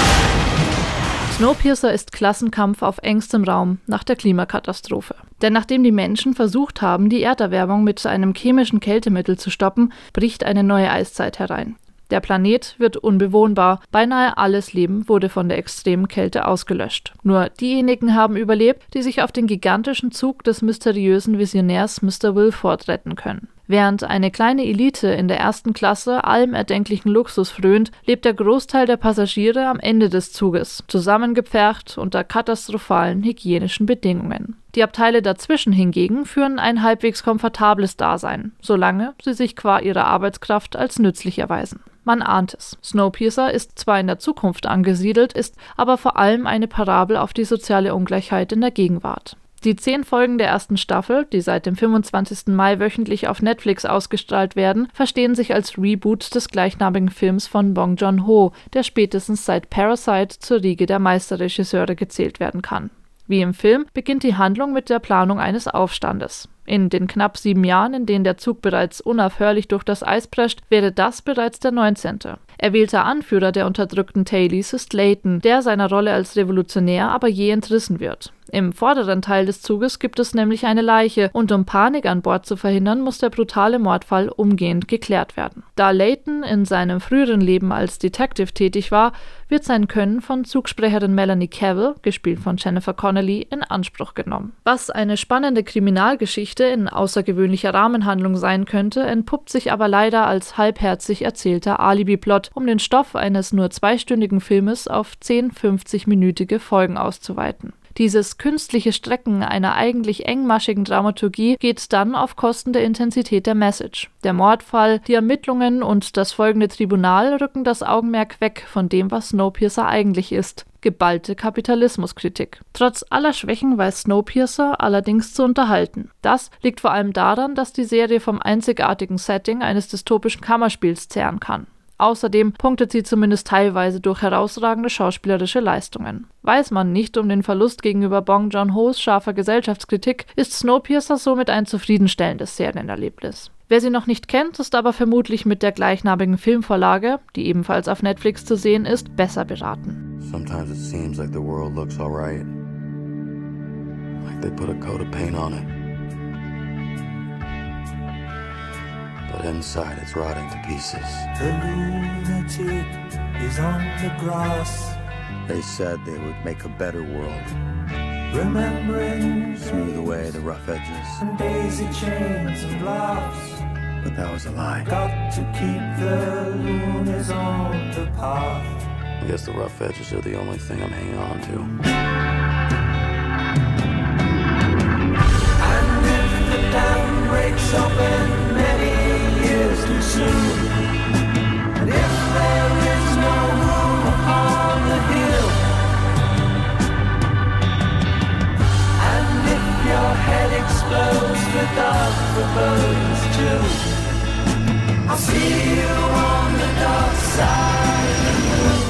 Snowpiercer ist Klassenkampf auf engstem Raum nach der Klimakatastrophe. Denn nachdem die Menschen versucht haben, die Erderwärmung mit einem chemischen Kältemittel zu stoppen, bricht eine neue Eiszeit herein. Der Planet wird unbewohnbar, beinahe alles Leben wurde von der extremen Kälte ausgelöscht. Nur diejenigen haben überlebt, die sich auf den gigantischen Zug des mysteriösen Visionärs Mr. Wilford retten können. Während eine kleine Elite in der ersten Klasse allem erdenklichen Luxus frönt, lebt der Großteil der Passagiere am Ende des Zuges, zusammengepfercht unter katastrophalen hygienischen Bedingungen. Die Abteile dazwischen hingegen führen ein halbwegs komfortables Dasein, solange sie sich qua ihrer Arbeitskraft als nützlich erweisen. Man ahnt es. Snowpiercer ist zwar in der Zukunft angesiedelt, ist aber vor allem eine Parabel auf die soziale Ungleichheit in der Gegenwart. Die zehn Folgen der ersten Staffel, die seit dem 25. Mai wöchentlich auf Netflix ausgestrahlt werden, verstehen sich als Reboot des gleichnamigen Films von Bong Joon-ho, der spätestens seit Parasite zur Riege der Meisterregisseure gezählt werden kann. Wie im Film beginnt die Handlung mit der Planung eines Aufstandes. In den knapp sieben Jahren, in denen der Zug bereits unaufhörlich durch das Eis prescht, wäre das bereits der 19. Erwählter Anführer der unterdrückten Tailies ist Layton, der seiner Rolle als Revolutionär aber je entrissen wird. Im vorderen Teil des Zuges gibt es nämlich eine Leiche und um Panik an Bord zu verhindern, muss der brutale Mordfall umgehend geklärt werden. Da Layton in seinem früheren Leben als Detective tätig war, wird sein Können von Zugsprecherin Melanie Cavill, gespielt von Jennifer Connelly, in Anspruch genommen. Was eine spannende Kriminalgeschichte in außergewöhnlicher Rahmenhandlung sein könnte, entpuppt sich aber leider als halbherzig erzählter Alibi-Plot, um den Stoff eines nur zweistündigen Filmes auf 10 50-minütige Folgen auszuweiten. Dieses künstliche Strecken einer eigentlich engmaschigen Dramaturgie geht dann auf Kosten der Intensität der Message. Der Mordfall, die Ermittlungen und das folgende Tribunal rücken das Augenmerk weg von dem, was Snowpiercer eigentlich ist. Geballte Kapitalismuskritik. Trotz aller Schwächen weiß Snowpiercer allerdings zu unterhalten. Das liegt vor allem daran, dass die Serie vom einzigartigen Setting eines dystopischen Kammerspiels zehren kann. Außerdem punktet sie zumindest teilweise durch herausragende schauspielerische Leistungen. Weiß man nicht um den Verlust gegenüber Bong Joon-ho's scharfer Gesellschaftskritik, ist Snowpiercer somit ein zufriedenstellendes Serienerlebnis. Wer sie noch nicht kennt, ist aber vermutlich mit der gleichnamigen Filmvorlage, die ebenfalls auf Netflix zu sehen ist, besser beraten. Sometimes it seems like the world looks alright. Like they put a coat of paint on it. But inside it's rotting to pieces. The lunatic is on the grass. They said they would make a better world. Remembering Smooth away the rough edges. and daisy chains and bluffs. But that was a lie. Got to keep the loonies on the path. I guess the rough edges are the only thing I'm hanging on to. Forebodings too, I'll see you on the dark side.